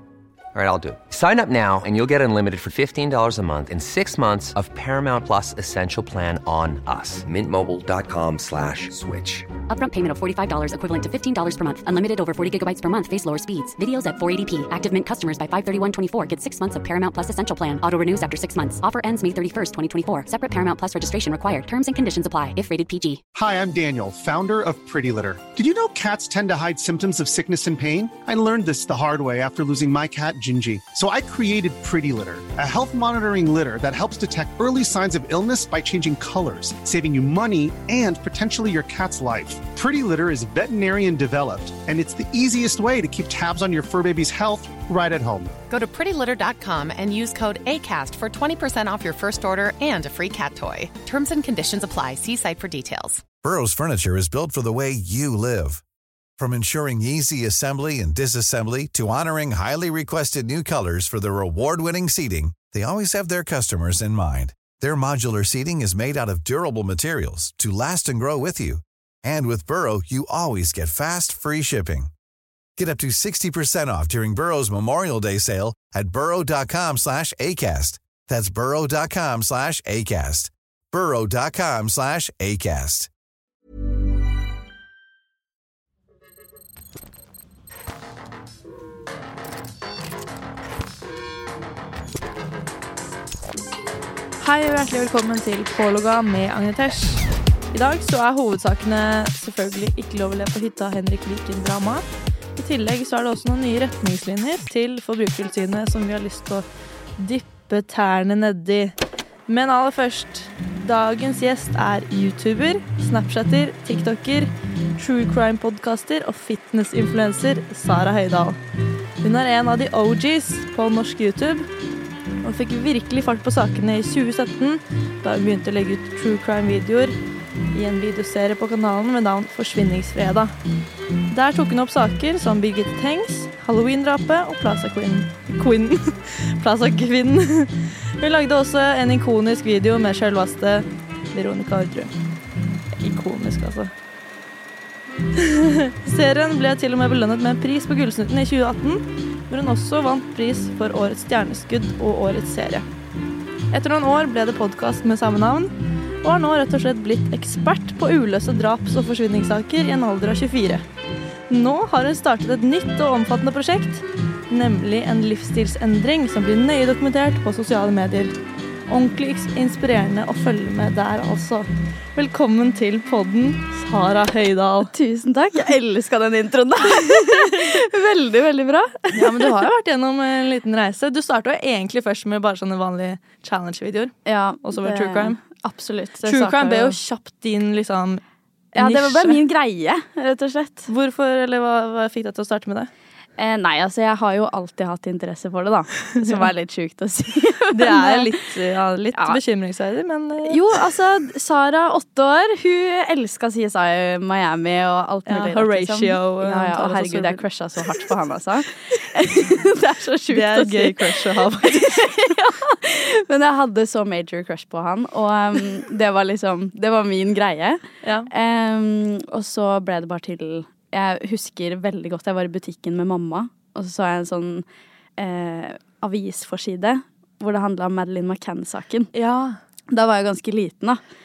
All right, I'll do. it. Sign up now and you'll get unlimited for $15 a month in six months of Paramount Plus Essential Plan on us. Mintmobile.com slash switch. Upfront payment of $45 equivalent to $15 per month. Unlimited over 40 gigabytes per month. Face lower speeds. Videos at 480p. Active Mint customers by 531.24 get six months of Paramount Plus Essential Plan. Auto renews after six months. Offer ends May 31st, 2024. Separate Paramount Plus registration required. Terms and conditions apply if rated PG. Hi, I'm Daniel, founder of Pretty Litter. Did you know cats tend to hide symptoms of sickness and pain? I learned this the hard way after losing my cat, Gingy. So I created Pretty Litter, a health monitoring litter that helps detect early signs of illness by changing colors, saving you money and potentially your cat's life. Pretty Litter is veterinarian developed, and it's the easiest way to keep tabs on your fur baby's health right at home. Go to prettylitter.com and use code ACAST for 20% off your first order and a free cat toy. Terms and conditions apply. See site for details. Burrow's furniture is built for the way you live. From ensuring easy assembly and disassembly to honoring highly requested new colors for their award-winning seating, they always have their customers in mind. Their modular seating is made out of durable materials to last and grow with you. And with Burrow, you always get fast, free shipping. Get up to 60% off during Burrow's Memorial Day sale at burrow.com slash ACAST. That's burrow.com slash ACAST. burrow.com slash ACAST. Hei og hjertelig velkommen til Pålogga med Agnetesh. I dag så er hovedsakene selvfølgelig ikke lov å le på hytta Henrik Viken-drama. I tillegg så er det også noen nye retningslinjer til Forbrukertilsynet som vi har lyst til å dyppe tærne nedi. Men aller først, dagens gjest er YouTuber, Snapchatter, TikToker, true crime-podkaster og fitness-influencer Sara Høydahl. Hun er en av de OGs på norsk YouTube og fikk virkelig fart på sakene i 2017 da hun begynte å legge ut true crime-videoer i en videoserie på kanalen med navn Forsvinningsfredag. Der tok hun opp saker som Birgitte Tengs, Halloween-drapet og Plaza Queen. Queen. Plaza Quinn. Hun lagde også en ikonisk video med selveste Veronica Ordrud. Ikonisk, altså. Serien ble til og med belønnet med en pris på Gullsnutten i 2018, hvor hun også vant pris for Årets stjerneskudd og Årets serie. Etter noen år ble det podkast med samme navn, og har nå rett og slett blitt ekspert på uløse draps- og forsvinningssaker i en alder av 24. Nå har hun startet et nytt og omfattende prosjekt, nemlig en livsstilsendring som blir nøye dokumentert på sosiale medier. Ordentlig inspirerende å følge med der, altså. Velkommen til podden, Sara Høydahl. Tusen takk. Jeg elska den introen der. Veldig, veldig bra. Ja, men Du har jo vært gjennom en liten reise. Du starta jo egentlig først med bare sånne vanlige challenge-videoer. Ja, Og så var det true crime. Absolutt. Det True startet crime ble jo kjapt din liksom Ja, det var bare nisje. min greie, rett og slett. Hvorfor, eller hva, hva fikk deg til å starte med det? Eh, nei, altså jeg har jo alltid hatt interesse for det, da. Som er litt sjukt å si. Det er Men, eh, litt, ja, litt Ja. bekymringsverdig, men eh, Jo, altså, Sara, åtte år, hun elska CSI Miami og alt Ja, mulig. rart, Horatio, Liksom. Ja, ja, og og herregud, jeg Talos og crusha så hardt på han, altså. det er så sjukt det er å et si. gøy crush å ha. faktisk. Men jeg hadde så major crush på han, og em, det var liksom Det var min greie. Ja. Em, og så ble det bare til Jeg husker veldig godt jeg var i butikken med mamma, og så så jeg en sånn eh, avisforside hvor det handla om Madeleine McCann-saken. Ja. Da var jeg ganske liten, da.